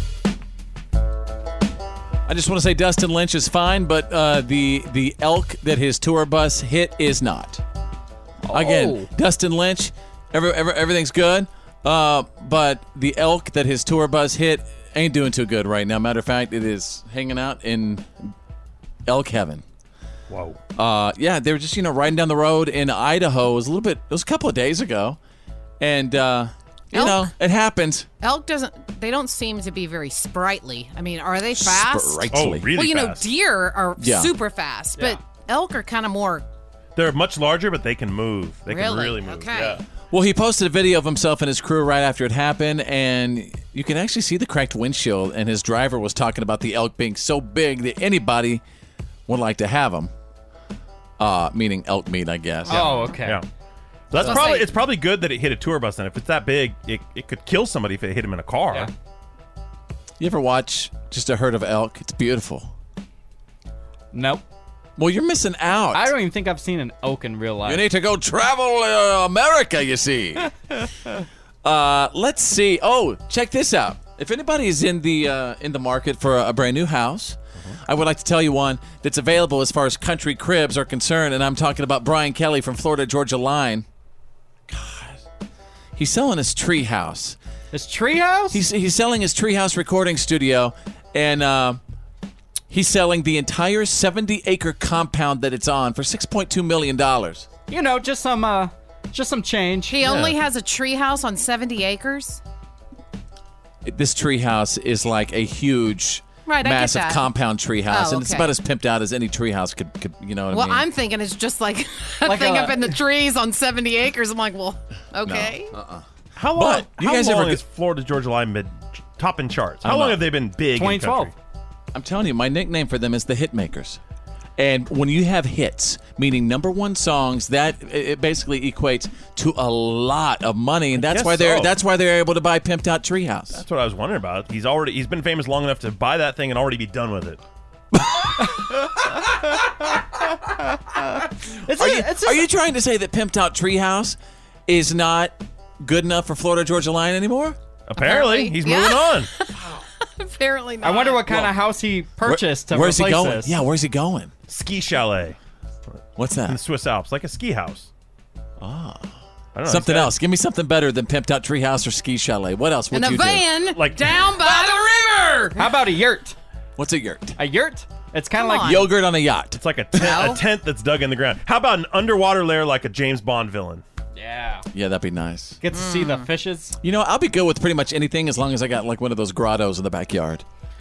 I just want to say Dustin Lynch is fine, but uh, the the elk that his tour bus hit is not. Again, Dustin Lynch, every, every, everything's good, uh, but the elk that his tour bus hit ain't doing too good right now. Matter of fact, it is hanging out in elk heaven. Whoa. Oh, Uh, yeah, they were just you know riding down the road in Idaho. It was a little bit. It was a couple of days ago, and uh, you Elk? know it happens. Elk doesn't. They don't seem to be very sprightly. I mean, are they fast? Sprightly. Oh, really well, you fast. know, deer are Yeah. super fast, but elk are kind of more. They're much larger, but they can move. They can Really? really move. Okay. Yeah. Well, he posted a video of himself and his crew right after it happened, and you can actually see the cracked windshield. And his driver was talking about the elk being so big that anybody would like to have them. Uh, meaning elk meat, I guess. Oh, okay. Yeah. That's So- probably it's probably good that it hit a tour bus. And if it's that big, it, it could kill somebody if it hit him in a car. You ever watch just a herd of elk? It's beautiful. Nope. Well, you're missing out. I don't even think I've seen an oak in real life. You need to go travel uh, America, you see. uh, let's see. Oh, check this out. If anybody is in the uh, in the market for a, a brand new house, I would like to tell you one that's available as far as country cribs are concerned, and I'm talking about Brian Kelly from Florida Georgia Line. He's selling his treehouse. His treehouse? He's he's selling his treehouse recording studio and uh, he's selling the entire 70 acre compound that it's on for 6.2 million dollars. You know, just some uh just some change. He only has a treehouse on 70 acres. This treehouse is like a huge, Right, I get massive that. compound treehouse, Oh, and it's okay. about as pimped out as any treehouse could, could. You know what well, I mean? I'm thinking it's just like a Like thing a- up in the trees on 70 acres. I'm like, well, okay. uh-uh. How long? But you how guys long ever has Florida Georgia Line been top in charts? I How don't long know. have they been big? in country? I'm telling you, my nickname for them is the Hitmakers. And when you have hits, meaning number one songs, that it it basically equates to a lot of money, and that's guess why they're so. that's why they're able to buy pimped out treehouse. That's what I was wondering about. He's already he's been famous long enough to buy that thing and already be done with it. are, you, are you trying to say that pimped out treehouse is not good enough for Florida Georgia Line anymore? Apparently. He's moving on. Apparently not. I wonder what kind Well, of house he purchased to where's he replace going? this. Yeah, where's he going? Ski chalet. What's that? In the Swiss Alps, like a ski house. Ah. I don't know. Something He's got- else. Give me something better than pimped out treehouse or ski chalet. What else would And a you do? van like, down by, the river. How about a yurt? What's a yurt? A yurt? It's kind Come of like on. Yogurt on a yacht. It's like a tent, a tent that's dug in the ground. How about an underwater lair like a James Bond villain? Yeah. Yeah, that'd be nice. Get to see the Mm. fishes. You know, I'll be good with pretty much anything as long as I got like one of those grottos in the backyard.